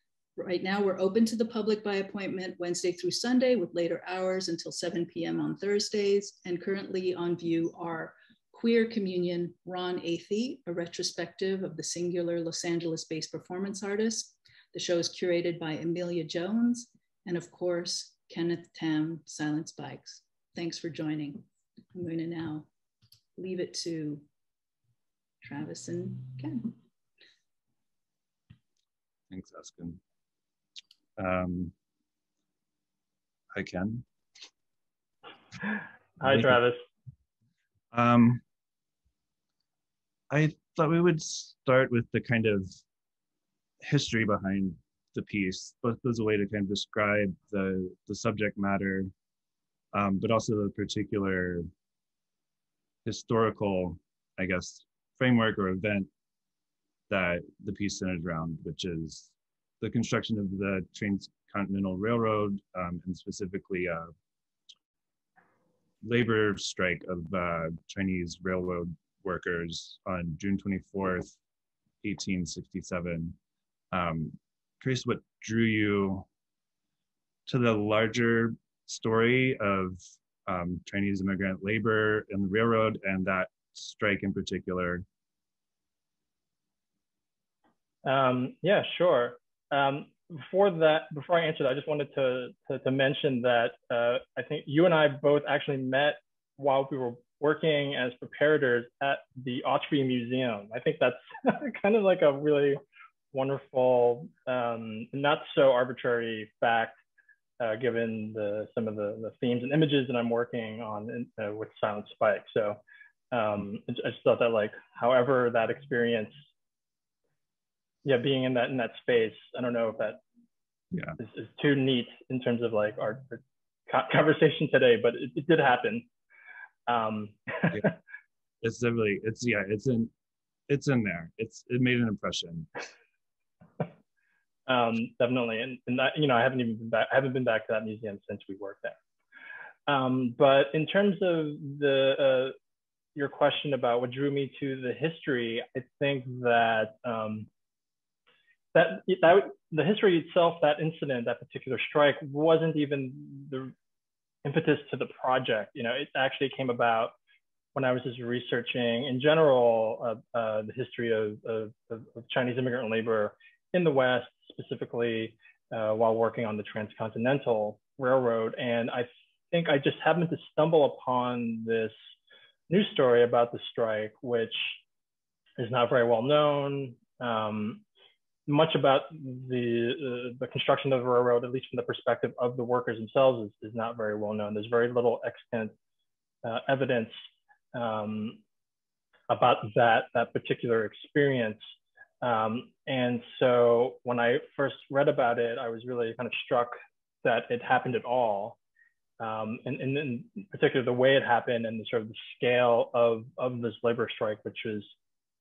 Right now, we're open to the public by appointment Wednesday through Sunday with later hours until 7 p.m. on Thursdays. And currently on view are Queer Communion, Ron Athey, a retrospective of the singular Los Angeles-based performance artist, the show is curated by Amelia Jones and of course, Kenneth Tam, Silent Spikes. Thanks for joining. I'm going to now leave it to Travis and Ken. Thanks, Askin. Um, hi, Ken. Hi, Travis. Um, I thought we would start with the kind of history behind the piece, both as a way to kind of describe the the subject matter, um, but also the particular historical, I guess, framework or event that the piece centered around, which is the construction of the Transcontinental Railroad, um, and specifically a labor strike of uh, Chinese railroad workers on June 24th, 1867 um, curious what drew you to the larger story of um, Chinese immigrant labor and the railroad and that strike in particular. Um, yeah, sure. Um, before that, before I answer that, I just wanted to to, to mention that uh, I think you and I both actually met while we were working as preparators at the Autry Museum. I think that's kind of like a really wonderful, um, not so arbitrary fact, uh, given the some of the, the themes and images that I'm working on in, uh, with Silent Spike. So um, I just thought that like, however that experience, yeah, being in that in that space, I don't know if that yeah is, is too neat in terms of like our, our conversation today, but it, it did happen. Um, yeah. It's definitely it's yeah it's in it's in there. It's it made an impression. um, definitely, and, and that, you know I haven't even been back. I haven't been back to that museum since we worked there. Um, but in terms of the uh, your question about what drew me to the history, I think that um, that that the history itself, that incident, that particular strike, wasn't even the impetus to the project. You know, it actually came about when I was just researching in general uh, uh, the history of, of, of, Chinese immigrant labor in the West, specifically uh, while working on the Transcontinental Railroad. And I think I just happened to stumble upon this news story about the strike, which is not very well known. Um, much about the uh, the construction of the railroad, at least from the perspective of the workers themselves, is, is not very well known. There's very little extant uh, evidence um, about that that particular experience. Um, and so when I first read about it, I was really kind of struck that it happened at all. Um, and, and in particular, the way it happened and the sort of the scale of, of this labor strike, which was